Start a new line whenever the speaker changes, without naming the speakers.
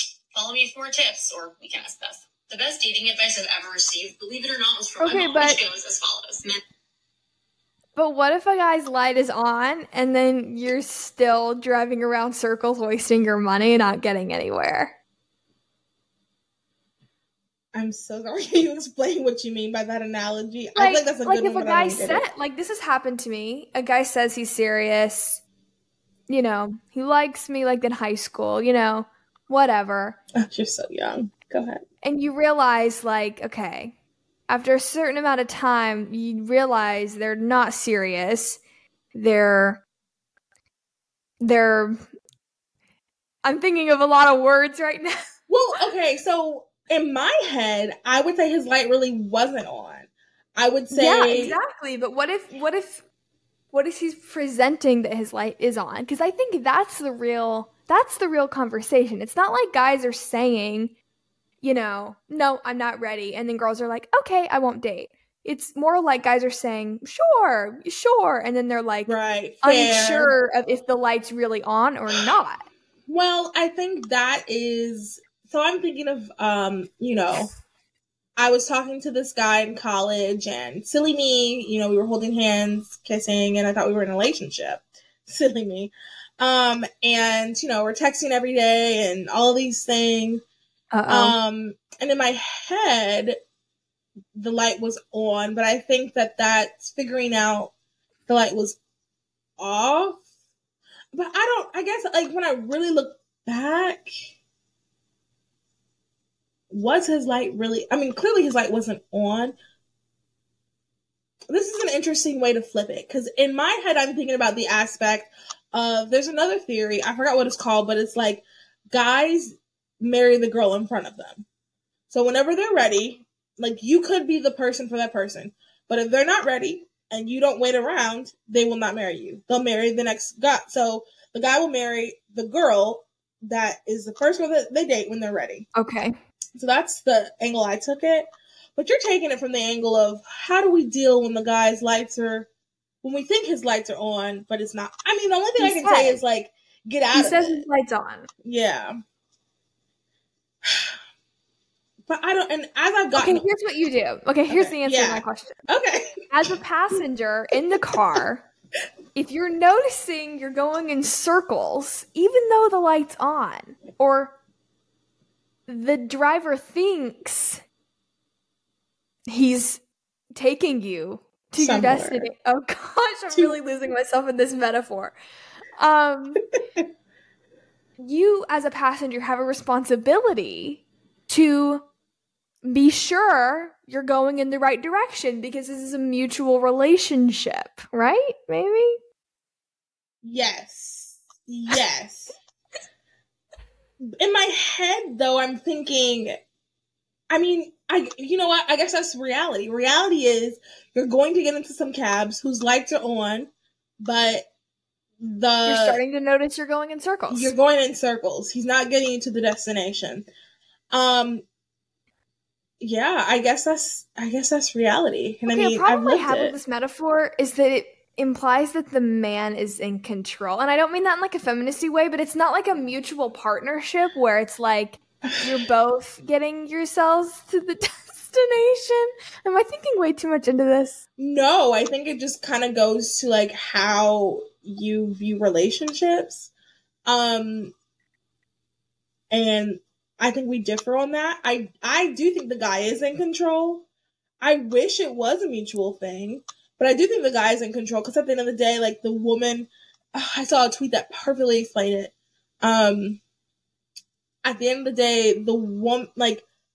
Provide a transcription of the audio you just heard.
Follow me for more tips, or we can ask Beth. The best dating advice I've ever received, believe it or not, was from
Okay,
my mom,
but-
which goes as follows. Men-
But what if a guy's light is on and then you're still driving around circles wasting your money and not getting anywhere?
I'm so sorry. Can you explain what you mean by that analogy? I think that's a
like
good
if
one.
a guy said like this has happened to me. A guy says he's serious. You know, he likes me like in high school, you know, whatever.
Oh, you're so young. Go ahead.
and you realize like okay after a certain amount of time you realize they're not serious. They're they're i'm thinking of a lot of words right now.
Well, okay, so in my head, I would say his light really wasn't on. I would say
yeah exactly but what if what if what if he's presenting that his light is on? Because i think that's the real that's the real conversation. It's not like guys are saying you know no i'm not ready and then girls are like okay i won't date it's more like guys are saying sure sure and then they're like
right fair.
unsure of if the light's really on or not
Well, I think that is so I'm thinking of um, you know, I was talking to this guy in college and silly me, you know, we were holding hands, kissing, and I thought we were in a relationship. Silly me. Um, and you know, we're texting every day and all these things.
Uh-oh
Um, and in my head, the light was on, but I think that that's figuring out the light was off. But I don't, I guess, like, when I really look back, was his light really, I mean, clearly his light wasn't on. This is an interesting way to flip it because in my head, I'm thinking about the aspect of there's another theory. I forgot what it's called, but it's like guys marry the girl in front of them. So whenever they're ready, like you could be the person for that person. But if they're not ready and you don't wait around, they will not marry you. They'll marry the next guy. So the guy will marry the girl that is the first girl that they date when they're ready.
okay
So that's the angle I took it. But you're taking it from the angle of how do we deal when the guy's lights are when we think his lights are on, but it's not. I mean, the only thing
He
I can say is like get out
he
of
says
it.
his light's on
Yeah. But I don't, and as I've
okay here's what you do okay here's
Okay,
the answer to my question
okay,
as a passenger in the car, if you're noticing you're going in circles, even though the light's on, or the driver thinks he's taking you to your
Somewhere.
destination. Oh gosh, I'm really losing myself in this metaphor. Um, you as a passenger have a responsibility to be sure you're going in the right direction because this is a mutual relationship, right? Maybe?
yes, yes. In my head, though, I'm thinking. I mean, I you know what? I guess that's reality. Reality is you're going to get into some cabs whose lights are on, but the
you're starting to notice you're going in circles.
You're going in circles. He's not getting you to the destination. Um yeah, I guess that's I guess that's reality. And
okay,
I
the
mean,
problem
I've
have
it.
with this metaphor is that it implies that the man is in control. And I don't mean that in like a feministy way, but it's not like a mutual partnership where it's like you're both getting yourselves to the destination. Am I thinking way too much into this?
No, I think it just kind of goes to like how you view relationships. Um and I think we differ on that. I I do think the guy is in control. I wish it was a mutual thing, but I do think the guy is in control because at the end of the day, like the woman, ah, I saw a tweet that perfectly explained it. Um, at the end of the day, the woman, like